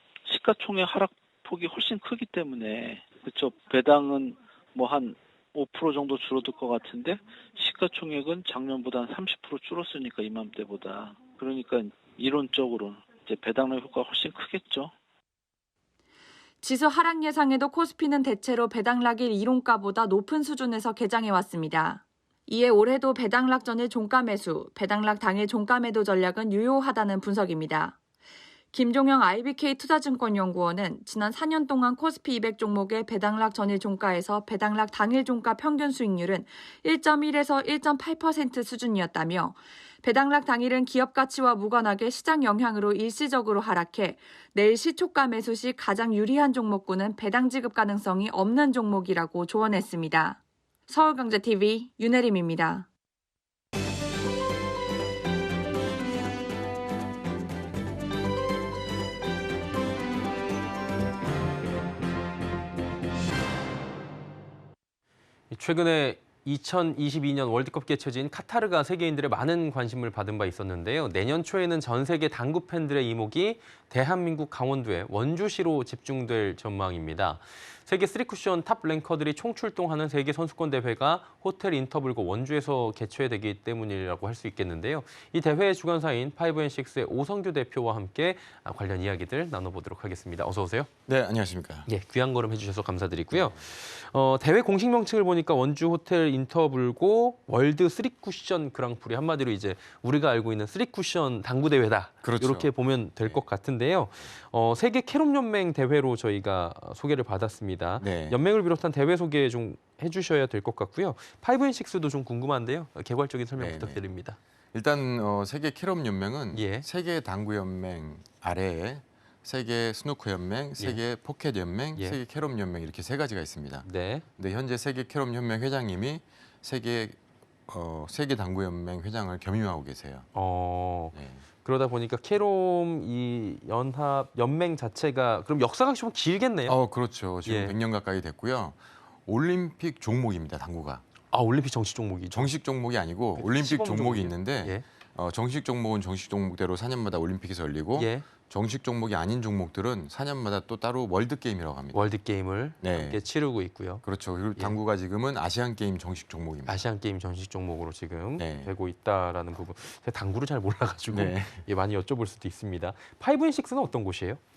시가총액 하락 폭이 훨씬 크기 때문에 그쵸 배당은 뭐 한 5% 정도 줄어들 것 같은데 시가총액은 작년보다 한 30% 줄었으니까 이맘때보다 그러니까 이론적으로 이제 배당률 효과가 훨씬 크겠죠. 지수 하락 예상에도 코스피는 대체로 배당락일 이론가보다 높은 수준에서 개장해 왔습니다. 이에 올해도 배당락 전일 종가 매수, 배당락 당일 종가 매도 전략은 유효하다는 분석입니다. 김종영 IBK 투자증권연구원은 지난 4년 동안 코스피 200 종목의 배당락 전일 종가에서 배당락 당일 종가 평균 수익률은 1.1에서 1.8% 수준이었다며 배당락 당일은 기업 가치와 무관하게 시장 영향으로 일시적으로 하락해 내일 시초가 매수 시 가장 유리한 종목군은 배당 지급 가능성이 없는 종목이라고 조언했습니다. 서울경제TV 윤혜림입니다. 최근에 2022년 월드컵 개최지인 카타르가 세계인들의 많은 관심을 받은 바 있었는데요. 내년 초에는 전 세계 당구 팬들의 이목이 대한민국 강원도의 원주시로 집중될 전망입니다. 세계 3쿠션 탑 랭커들이 총출동하는 세계 선수권 대회가 호텔 인터블고 원주에서 개최되기 때문이라고 할 수 있겠는데요. 이 대회의 주관사인 5&6의 오성규 대표와 함께 관련 이야기들 나눠보도록 하겠습니다. 어서 오세요. 네, 안녕하십니까. 예, 귀한 걸음 해주셔서 감사드리고요. 어, 대회 공식 명칭을 보니까 원주 호텔 인터블고 월드 3쿠션 그랑프리 한마디로 이제 우리가 알고 있는 3쿠션 당구 대회다. 그렇죠. 이렇게 보면 될 것 같은데요. 어, 세계 캐rom 연맹 대회로 저희가 소개를 받았습니다. 네. 연맹을 비롯한 대회 소개 좀 해주셔야 될 것 같고요. 5&6도 좀 궁금한데요. 개괄적인 설명 네네. 부탁드립니다. 일단 어, 세계 캐럼 연맹은 예. 세계 당구 연맹 아래에 세계 스누커 연맹, 세계 포켓 연맹, 예. 세계 캐rom 연맹 이렇게 세 가지가 있습니다. 네. 근데 현재 세계 캐rom 연맹 회장님이 세계 어, 세계 당구 연맹 회장을 겸임하고 계세요. 어, 네. 그러다 보니까 캐롬 이 연합 연맹 자체가 그럼 역사가 좀 길겠네요. 어, 그렇죠. 지금 예. 100년 가까이 됐고요. 올림픽 종목입니다. 당구가. 아, 올림픽 정식 종목이죠. 정식 종목이 아니고 그 올림픽 종목이 종목이요. 있는데 예. 어, 정식 종목은 정식 종목대로 4년마다 올림픽에서 열리고 예. 정식 종목이 아닌 종목들은 4년마다 또 따로 월드 게임이라고 합니다. 월드 게임을 네. 함께 치르고 있고요. 그렇죠. 그리고 예. 당구가 지금은 아시안 게임 정식 종목입니다. 아시안 게임 정식 종목으로 지금 네. 되고 있다라는 부분. 제가 당구를 잘 몰라가지고 네. 예, 많이 여쭤볼 수도 있습니다. 파이브 앤 식스는 어떤 곳이에요?